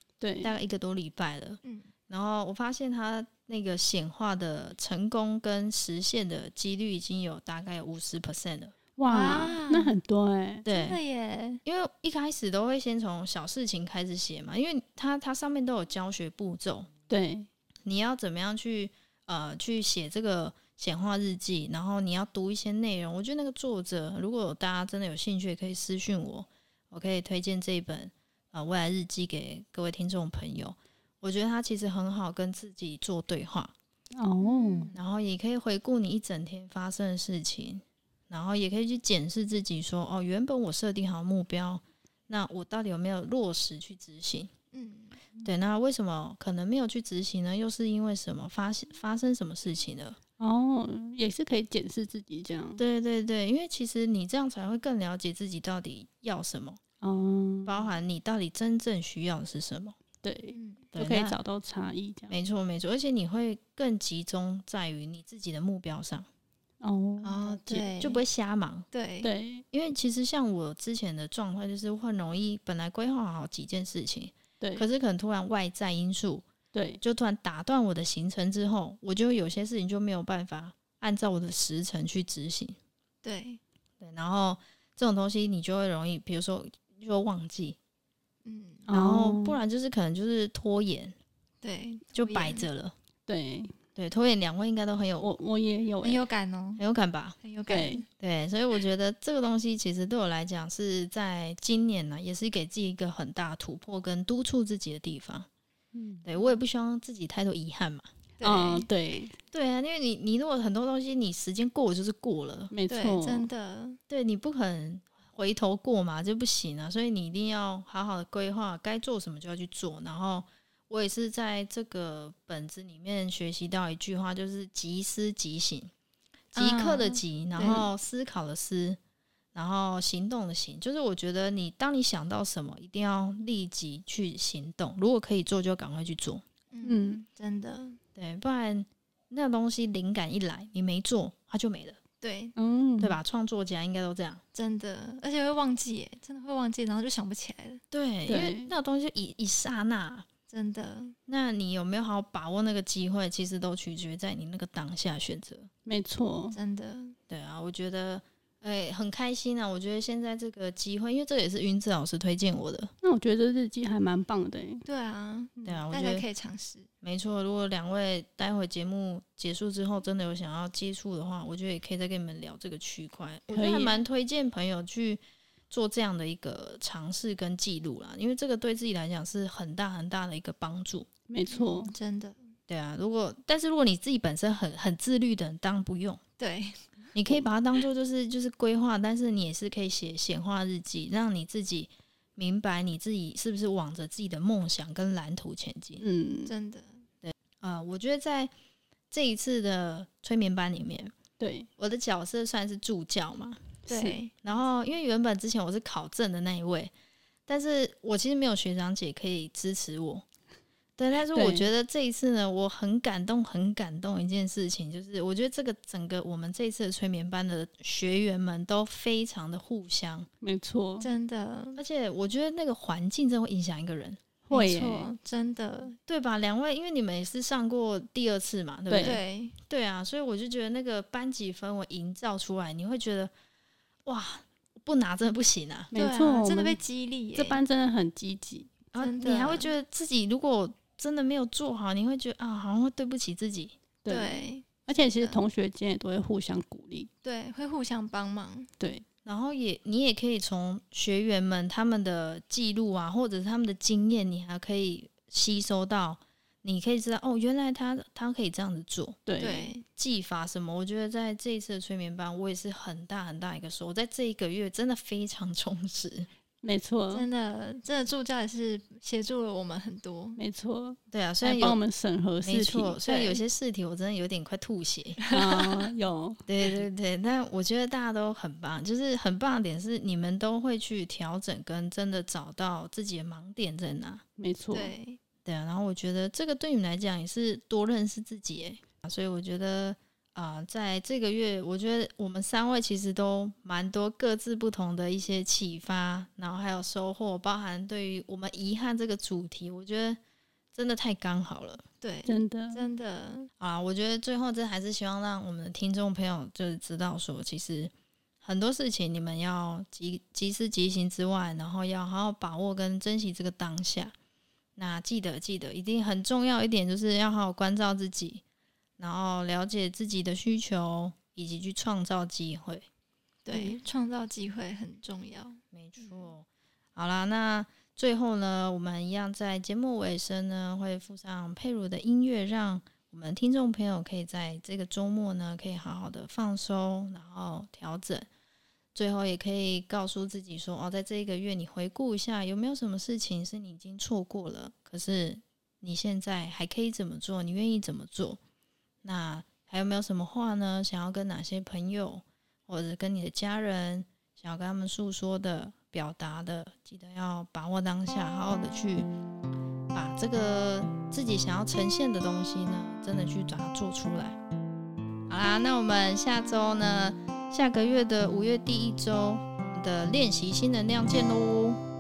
对，大概一个多礼拜了，嗯，然后我发现它那个显化的成功跟实现的几率已经有大概五十 percent 了。哇啊，那很多哎，真的对，耶，因为一开始都会先从小事情开始写嘛，因为它它上面都有教学步骤，对，你要怎么样去呃去写这个显化日记，然后你要读一些内容。我觉得那个作者，如果大家真的有兴趣，也可以私讯我，我可以推荐这一本呃未来日记给各位听众朋友。我觉得它其实很好跟自己做对话，哦，然后也可以回顾你一整天发生的事情，然后也可以去检视自己说，哦，原本我设定好目标，那我到底有没有落实去执行？嗯，对，那为什么可能没有去执行呢？又是因为什么发现发生什么事情了？哦，也是可以检视自己这样，对对对，因为其实你这样才会更了解自己到底要什么，哦，包含你到底真正需要的是什么。对，嗯，对就可以那找到差异这样，没错没错，而且你会更集中在于你自己的目标上，哦，哦，对，就不会瞎忙。对，对因为其实像我之前的状态，就是会很容易本来规划好几件事情，对，可是可能突然外在因素对，就突然打断我的行程之后，我就有些事情就没有办法按照我的时程去执行。对，对，然后这种东西你就会容易，比如说就会忘记，嗯，然后哦不然就是可能就是拖延，对，就拖延摆，着了。对对，拖延两位应该都很有我我也有、很欸，有感哦，很有感吧？很有感，对对，所以我觉得这个东西其实对我来讲是在今年呢、也是给自己一个很大突破跟督促自己的地方。嗯对我也不希望自己太多遗憾嘛。对嗯，对，对啊，因为你你如果很多东西你时间过了就是过了，没错，对，真的，对你不肯回头过嘛，这不行啊。所以你一定要好好的规划，该做什么就要去做。然后我也是在这个本子里面学习到一句话，就是急思急行，即刻的嗯急，然对后思考的思，然后行动的行。就是我觉得你当你想到什么，一定要立即去行动。如果可以做，就赶快去做。嗯嗯，真的，对，不然那东西灵感一来，你没做，它就没了，对，嗯，对？吧？创作家应该都这样。真的，而且会忘记耶，真的会忘记，然后就想不起来了，对，因对为那东西一一刹那，真的，那你有没有好好把握那个机会，其实都取决在你那个当下选择。没错，真的，对啊，我觉得，哎、很开心啊！我觉得现在这个机会，因为这也是云志老师推荐我的。那我觉得这日记还蛮棒的、欸，对啊，对啊，我大觉家得可以尝试，没错。如果两位待会节目结束之后，真的有想要接触的话，我觉得也可以再跟你们聊这个区块。我觉可得以啊还耶蛮推荐朋友去做这样的一个尝试跟记录啦，因为这个对自己来讲是很大很大的一个帮助。没错，嗯真的，对啊，如果但是如果你自己本身很很自律的人，当然不用。 对，你可以把它当做就是就是规划，但是你也是可以写显化日记，让你自己明白你自己是不是往着自己的梦想跟蓝图前进。嗯，真的，啊、我觉得在这一次的催眠班里面，对，我的角色算是助教嘛。对，然后因为原本之前我是考证的那一位，但是我其实没有学长姐可以支持我。对，但是我对觉得这一次呢，我很感动，很感动一件事情，就是我觉得这个整个我们这一次的催眠班的学员们都非常的互相，没错，真的，而且我觉得那个环境真的会影响一个人，会、没欸，错，真的，对吧？两位，因为你们也是上过第二次嘛，对不对？对对，对啊，所以我就觉得那个班级氛围营造出来，你会觉得哇，不拿真的不行啊。没对啊错，我真的们被激励耶，这班真的很积极，然后真啊你还会的觉得自己如果真的没有做好，你会觉得啊，好像会对不起自己。对，对而且其实的同学间也都会互相鼓励，对，会互相帮忙，对，然后也你也可以从学员们他们的记录啊，或者是他们的经验，你还可以吸收到，你可以知道哦，原来他他可以这样子做。对，对，技法什么？我觉得在这一次的催眠班，我也是很大很大一个收获。在这一个月真的非常充实。没错，真的，真的助教也是协助了我们很多，没错，对啊，虽来然帮我有们审核没事情，错，哦虽然有对些试题我真的有点快吐血。啊，有，对对对，但我觉得大家都很棒，就是很棒的点是你们都会去调整，跟真的找到自己的盲点在哪。没错， 对，对啊，然后我觉得这个对你们来讲也是多认识自己耶，啊所以我觉得啊、在这个月，我觉得我们三位其实都蛮多各自不同的一些启发，然后还有收获，包含对于我们遗憾这个主题，我觉得真的太刚好了。对，真的，真的，啊，我觉得最后这还是希望让我们的听众朋友就是知道说，其实很多事情你们要及及时及行之外，然后要好好把握跟珍惜这个当下。那记得记得，一定很重要一点就是要好好关照自己，然后了解自己的需求，以及去创造机会。对，创造机会很重要，没错。好啦，那最后呢，我们一样在节目尾声呢，会附上佩如的音乐，让我们听众朋友可以在这个周末呢，可以好好的放松，然后调整。最后也可以告诉自己说，哦，在这一个月你回顾一下，有没有什么事情是你已经错过了，可是你现在还可以怎么做？你愿意怎么做？那还有没有什么话呢？想要跟哪些朋友，或者跟你的家人，想要跟他们诉说的、表达的，记得要把握当下，嗯好好的去把这个自己想要呈现的东西呢，真的去把它做出来。好啦，那我们下周呢，下个月的五月第一周，我们的练习新能量见喽，